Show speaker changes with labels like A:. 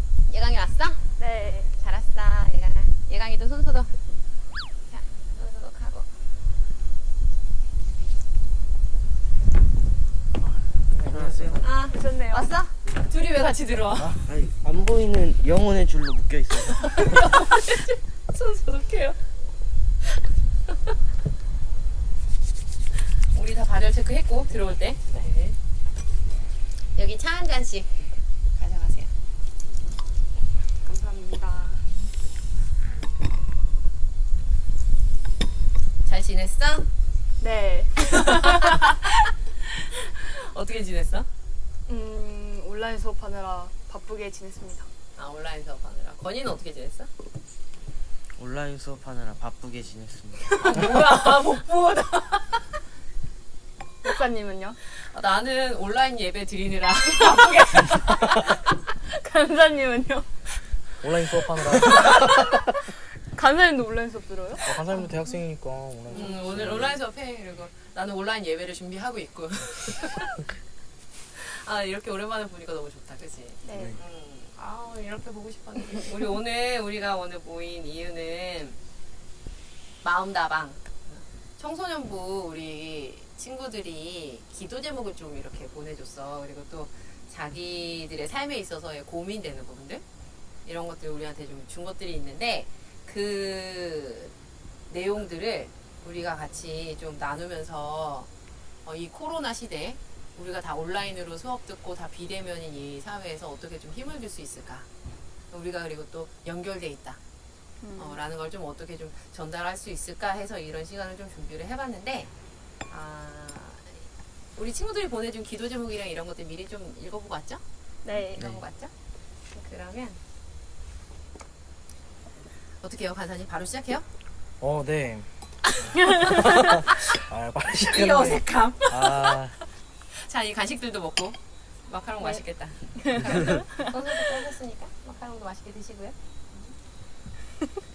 A: 왜 같이 들어와?
B: 아, 아니, 안 보이는 영혼의 줄로 묶여 있어요.
A: 손 소독해요. 우리 다 발열 체크했고 들어올 때. 네. 여기 차 한 잔씩 가져가세요.
C: 감사합니다.
A: 잘 지냈어?
C: 네.
A: 어떻게 지냈어?
C: 음, 온라인 수업하느라 바쁘게 지냈습니다.
A: 아 온라인 수업하느라. 건이는 어떻게 지냈어?
B: 온라인 수업하느라 바쁘게 지냈습니다.
A: 아 뭐야 복부다.
C: 목사님은요?
A: 아, 나는 온라인 예배 드리느라
C: 간사님은요?
D: 온라인 수업하느라
C: 간사님도 온라인 수업 들어요?
D: 어, 간사님도 대학생이니까 온라인 수업
A: 음, 오늘 온라인 수업 해 그리고 나는 온라인 예배를 준비하고 있고 아 이렇게 오랜만에 보니까 너무 좋다. 그치?
C: 네.
A: 음, 아 이렇게 보고 싶었는데. 우리 오늘 우리가 오늘 모인 이유는 마음다방. 청소년부 우리 친구들이 기도 제목을 좀 이렇게 보내줬어. 그리고 또 자기들의 삶에 있어서의 고민되는 부분들? 이런 것들 우리한테 좀 준 것들이 있는데 그 내용들을 우리가 같이 좀 나누면서 어, 이 코로나 시대 우리가 다 온라인으로 수업 듣고 다 비대면인 이 사회에서 어떻게 좀 힘을 줄 수 있을까? 우리가 그리고 또 연결돼 있다.
C: 음.
A: 어, 라는 걸 좀 어떻게 좀 전달할 수 있을까 해서 이런 시간을 좀 준비를 해봤는데, 아, 우리 친구들이 보내준 기도 제목이랑 이런 것들 미리 좀 읽어보고 왔죠?
C: 네.
A: 읽어보고 왔죠? 그러면, 어떻게 해요, 간사님? 바로 시작해요?
D: 어, 네. 아, 빨리
A: 이
D: 시작하는데.
A: 어색함.
D: 아,
A: 자, 이 간식들도 먹고. 마카롱
C: 네.
A: 맛있겠다. 선생님도 하셨으니까 마카롱도 맛있게 드시고요.